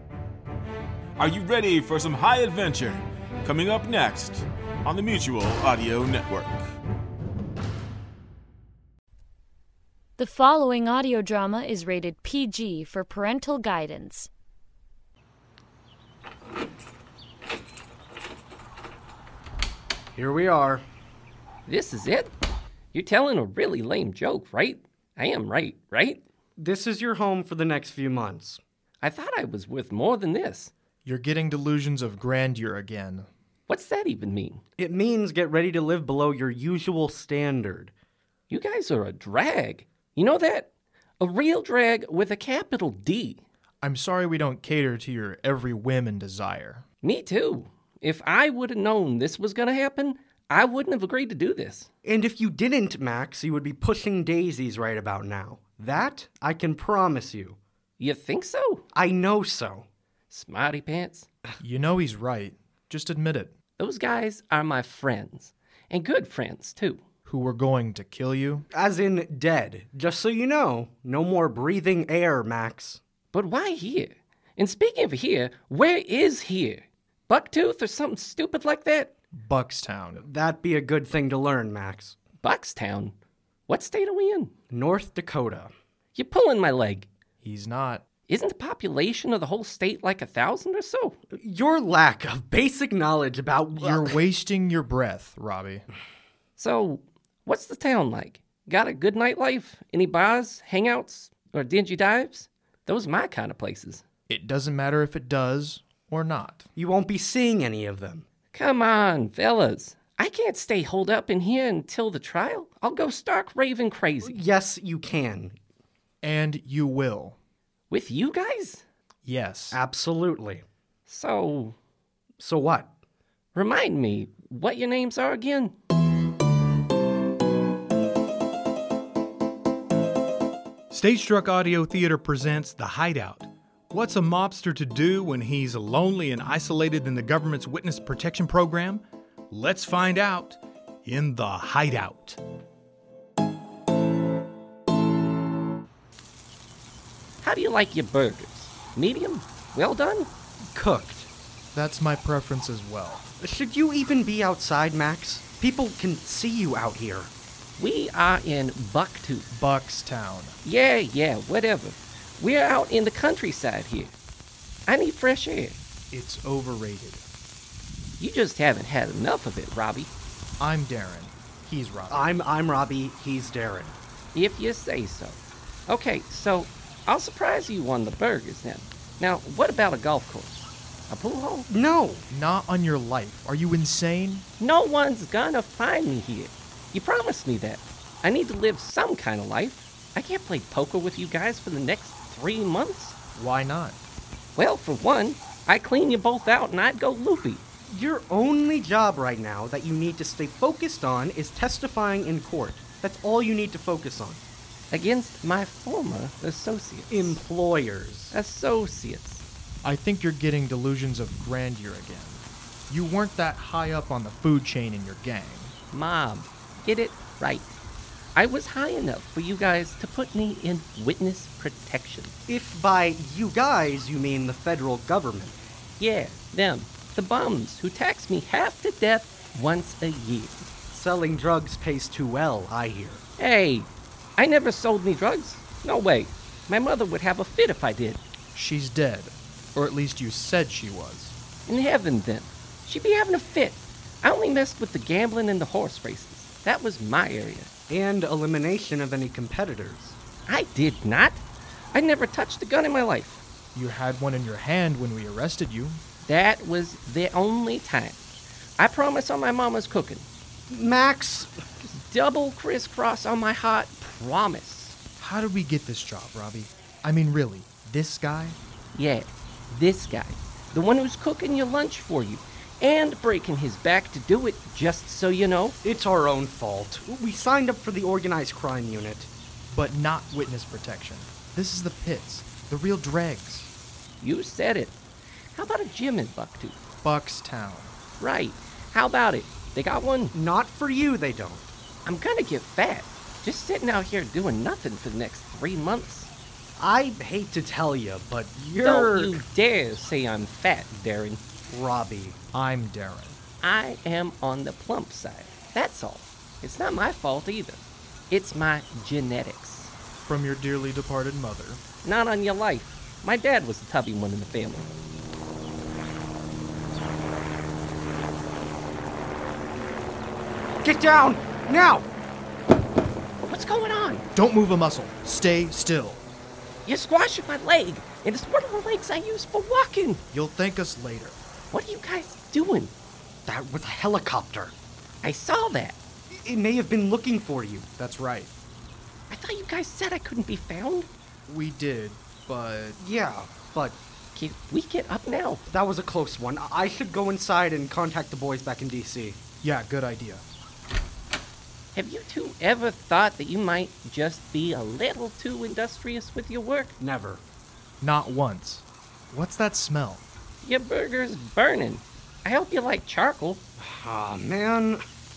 Are you ready for some high adventure? Coming up next on the Mutual Audio Network. The following audio drama is rated PG for parental guidance. Here we are. This is it? You're telling a really lame joke, right? I am right, right? This is your home for the next few months. I thought I was worth more than this. You're getting delusions of grandeur again. What's that even mean? It means get ready to live below your usual standard. You guys are a drag. You know that? A real drag with a capital D. I'm sorry we don't cater to your every whim and desire. Me too. If I would have known this was going to happen, I wouldn't have agreed to do this. And if you didn't, Max, you would be pushing daisies right about now. That I can promise you. You think so? I know so. Smarty pants. You know he's right. Just admit it. Those guys are my friends, and good friends too. Who were going to kill you? As in dead. Just so you know, no more breathing air, Max. But why here? And speaking of here, where is here? Bucktooth or something stupid like that? Buckstown. That'd be a good thing to learn, Max. Buckstown? What state are we in? North Dakota. You're pulling my leg. He's not. Isn't the population of the whole state like a thousand or so? Your lack of basic knowledge about. You're wasting your breath, Robbie. So, what's the town like? Got a good nightlife? Any bars, hangouts, or dingy dives? Those are my kind of places. It doesn't matter if it does or not. You won't be seeing any of them. Come on, fellas. I can't stay holed up in here until the trial. I'll go stark raving crazy. Yes, you can. And you will. With you guys? Yes. Absolutely. So, So what? remind me what your names are again. Stage Struck Audio Theater presents The Hideout. What's a mobster to do when he's lonely and isolated in the government's witness protection program? Let's find out in The Hideout. How do you like your burgers? Medium? Well done? Cooked. That's my preference as well. Should you even be outside, Max? People can see you out here. We are in Bucktooth. Buckstown. Yeah, yeah, whatever. We're out in the countryside here. I need fresh air. It's overrated. You just haven't had enough of it, Robbie. I'm Darren. He's Robbie. I'm I'm Robbie, he's Darren. If you say so. Okay, so I'll surprise you on the burgers then. Now, what about a golf course? A pool hall? No. Not on your life. Are you insane? No one's gonna find me here. You promised me that. I need to live some kind of life. I can't play poker with you guys for the next three months. Why not? Well, for one, I clean you both out and I'd go loopy. Your only job right now that you need to stay focused on is testifying in court. That's all you need to focus on. Against my former associates. Employers. associates. I think you're getting delusions of grandeur again. You weren't that high up on the food chain in your gang. Mom, get it right. I was high enough for you guys to put me in witness protection. If by you guys you mean the federal government. Yeah, them, the bums who tax me half to death once a year. Selling drugs pays too well, I hear. Hey, I never sold any drugs. No way. My mother would have a fit if I did. She's dead. Or at least you said she was. In heaven, then. She'd be having a fit. I only messed with the gambling and the horse races. That was my area. And elimination of any competitors. I did not. I never touched a gun in my life. You had one in your hand when we arrested you. That was the only time. I promise on my mama's cooking. Max, Double crisscross on my heart. Promise. How did we get this job, Robbie? I mean, really, this guy? Yeah. This guy, the one who's cooking your lunch for you and breaking his back to do it, just so you know. It's our own fault. We signed up for the organized crime unit. but not witness protection. This is the pits, the real dregs. You said it. How about a gym in Bucktown? Buckstown. Right. How about it? They got one? Not for you, they don't. I'm gonna get fat. Just sitting out here doing nothing for the next three months. I hate to tell you, but you're. Don't you dare say I'm fat, Darren. Robbie. I'm Darren. I am on the plump side. That's all. It's not my fault either. It's my genetics. From your dearly departed mother. Not on your life. My dad was the tubby one in the family. Get down! Now! What's going on? Don't move a muscle. Stay still. You're squashing my leg, and it's one of the legs I use for walking. You'll thank us later. What are you guys doing? That was a helicopter. I saw that. It may have been looking for you. That's right. I thought you guys said I couldn't be found. We did, but Yeah, but Can we get up now? that was a close one. I- I should go inside and contact the boys back in DC. yeah, good idea. Have you two ever thought that you might just be a little too industrious with your work? Never. Not once. What's that smell? Your burger's burning. I hope you like charcoal. Ah, man.